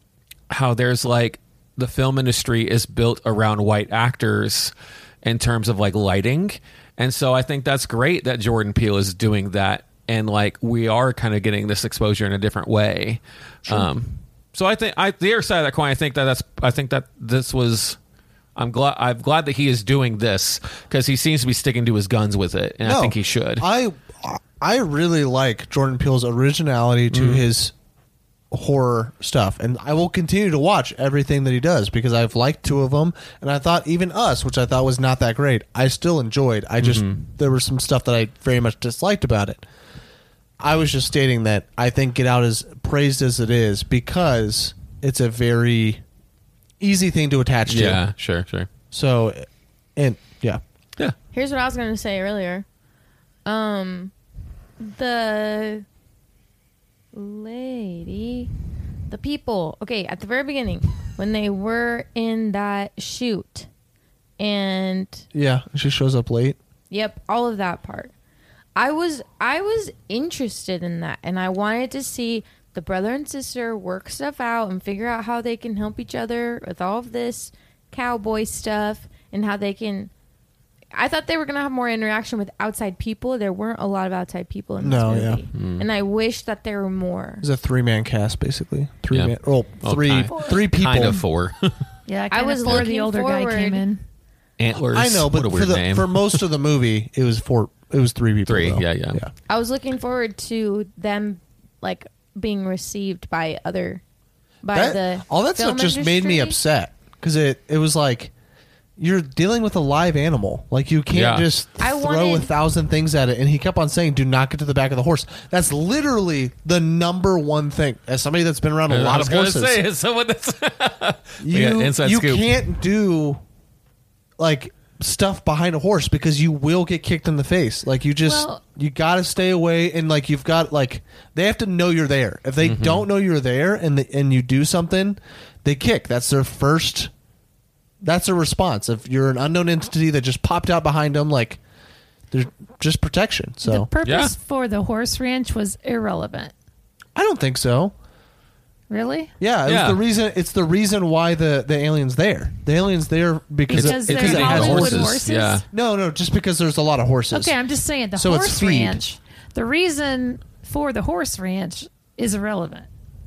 how there's like the film industry is built around white actors in terms of like lighting. And so I think that's great that Jordan Peele is doing that and like we are kind of getting this exposure in a different way. Um so I think I the other side of that coin I think that that's I think that this was I'm glad I'm glad that he is doing this cuz he seems to be sticking to his guns with it and I think he should. I I really like Jordan Peele's originality Mm-hmm. to his horror stuff, and I will continue to watch everything that he does because I've liked two of them, and I thought even Us, which I thought was not that great, I still enjoyed. I just Mm-hmm. there was some stuff that I very much disliked about it. I was just stating that I think Get Out is praised as it is because it's a very easy thing to attach to. yeah, sure, sure. So, and yeah, Yeah. Here's what I was going to say earlier. Um, the lady, the people. Okay, at the very beginning, when they were in that shoot, and yeah, she shows up late. yep, all of that part. I was I was interested in that, and I wanted to see the brother and sister work stuff out and figure out how they can help each other with all of this cowboy stuff and how they can. I thought they were gonna have more interaction with outside people. There weren't a lot of outside people in this No, yeah. movie, and I wish that there were more. It's a three man cast basically. Three Yeah. man well, Well, three kind- three people. Kind of four. Yeah, I I, was was before looking the older forward- guy came in. antlers. I know, what but a for weird the name. for most of the movie it was four it was three people. Three, though. yeah, yeah. Yeah. I was looking forward to them like being received by other by That- the all that stuff film just made me industry. upset because it it was like you're dealing with a live animal. Like you can't Yeah. just I throw a wanted- thousand things at it. And he kept on saying, "Do not get to the back of the horse." That's literally the number one thing. As somebody that's been around a lot of horses, someone that's you, Yeah, inside you scoop. can't do like stuff behind a horse because you will get kicked in the face like you just Well- you gotta stay away and like you've got like they have to know you're there if Mm-hmm. they don't know you're there and the, and you do something they kick that's their first that's their response if you're an unknown entity that just popped out behind them like there's just protection The so purpose Yeah. for the horse ranch was irrelevant. i don't think so Really? yeah, it Yeah. was the reason it's the reason why the the aliens there the aliens there because Because it- they're because it has Hollywood horses, horses. yeah. No, no, just because there's a lot of horses. Okay, I'm just saying the So it's horse feed. ranch. The reason for the horse ranch is irrelevant.